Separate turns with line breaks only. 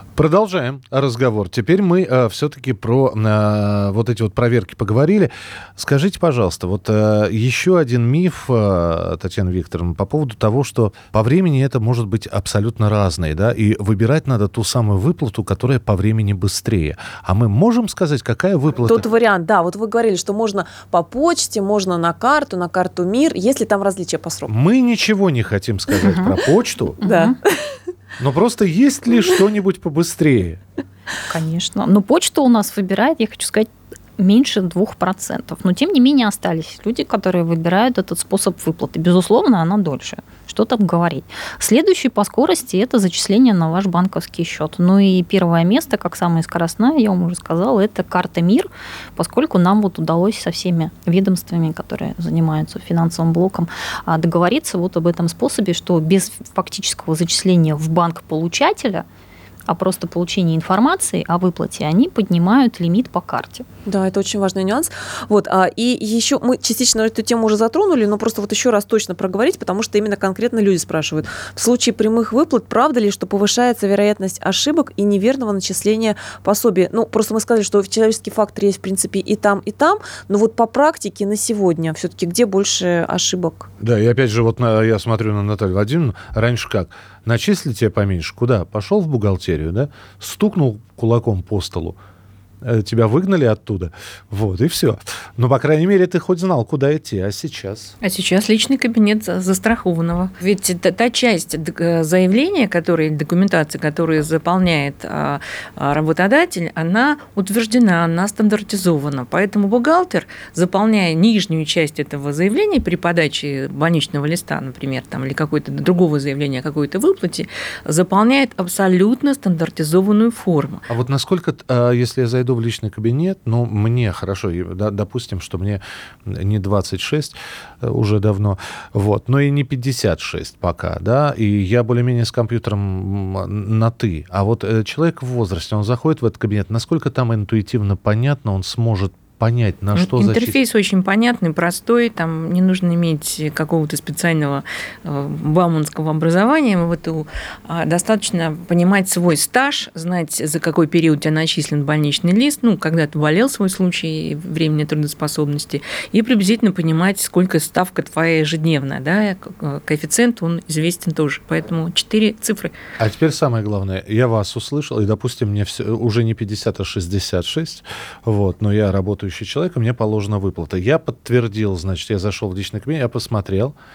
Продолжаем разговор. Теперь мы э, все-таки про э, вот эти вот проверки поговорили. Скажите, пожалуйста, вот э, еще один миф, э, Татьяна Викторовна, по поводу того, что по времени это может быть абсолютно разное, да, и выбирать надо ту самую выплату, которая по времени быстрее. А мы можем сказать, какая выплата?
Тот вариант, да, вот вы говорили, что можно по почте, можно на карту, на карту МИР, если там различия по срокам.
Мы ничего не хотим сказать про почту,
Да.
но просто есть ли что-нибудь побыстрее?
Конечно. Но почта у нас выбирает, я хочу сказать, меньше 2%. Но, тем не менее, остались люди, которые выбирают этот способ выплаты. Безусловно, она дольше. Что там говорить. Следующий по скорости – это зачисление на ваш банковский счет. Ну и первое место, как самое скоростное, я вам уже сказала, это карта МИР, поскольку нам вот удалось со всеми ведомствами, которые занимаются финансовым блоком, а, договориться вот об этом способе, что без фактического зачисления в банк получателя – а просто получение информации о выплате, они поднимают лимит по карте.
Да, это очень важный нюанс. Вот, а, и еще мы частично эту тему уже затронули, но просто вот еще раз точно проговорить, потому что именно конкретно люди спрашивают. В случае прямых выплат, правда ли, что повышается вероятность ошибок и неверного начисления пособия? Ну, просто мы сказали, что человеческий фактор есть, в принципе, и там, и там, но вот по практике на сегодня все-таки где больше ошибок?
Да, и опять же, вот на, я смотрю на Наталью Владимировну, раньше как? Начислили тебе поменьше, куда? Пошел в бухгалтерию, да? Стукнул кулаком по столу, тебя выгнали оттуда, вот, и все. Но, по крайней мере, ты хоть знал, куда идти, а сейчас?
А сейчас личный кабинет за- застрахованного. Ведь та, та часть э, заявления, которая, документации, которую заполняет а, а, работодатель, она утверждена, она стандартизована. Поэтому бухгалтер, заполняя нижнюю часть этого заявления при подаче больничного листа, например, там, или какой-то другого заявления о какой-то выплате, заполняет абсолютно стандартизованную форму.
А вот насколько, э, если я зайду в личный кабинет, ну, мне хорошо, допустим, что мне не 26 э, уже давно, вот, но и не 56 пока, да, и я более-менее с компьютером на «ты». А вот э, человек в возрасте, он заходит в этот кабинет, насколько там интуитивно понятно, он сможет понять, на что зачислить?
Интерфейс очень понятный, простой, там не нужно иметь какого-то специального э, бауманского образования, в эту, а, достаточно понимать свой стаж, знать, за какой период у тебя начислен больничный лист, ну, когда ты болел свой случай временной трудоспособности, и приблизительно понимать, сколько ставка твоя ежедневная, да, коэффициент, он известен тоже, поэтому четыре цифры.
А теперь самое главное, я вас услышал, и, допустим, мне всё- уже не 50, а 66, вот, но я работающий человек, и мне положена выплата. Я подтвердил, значит, я зашел в личный кабинет, я посмотрел,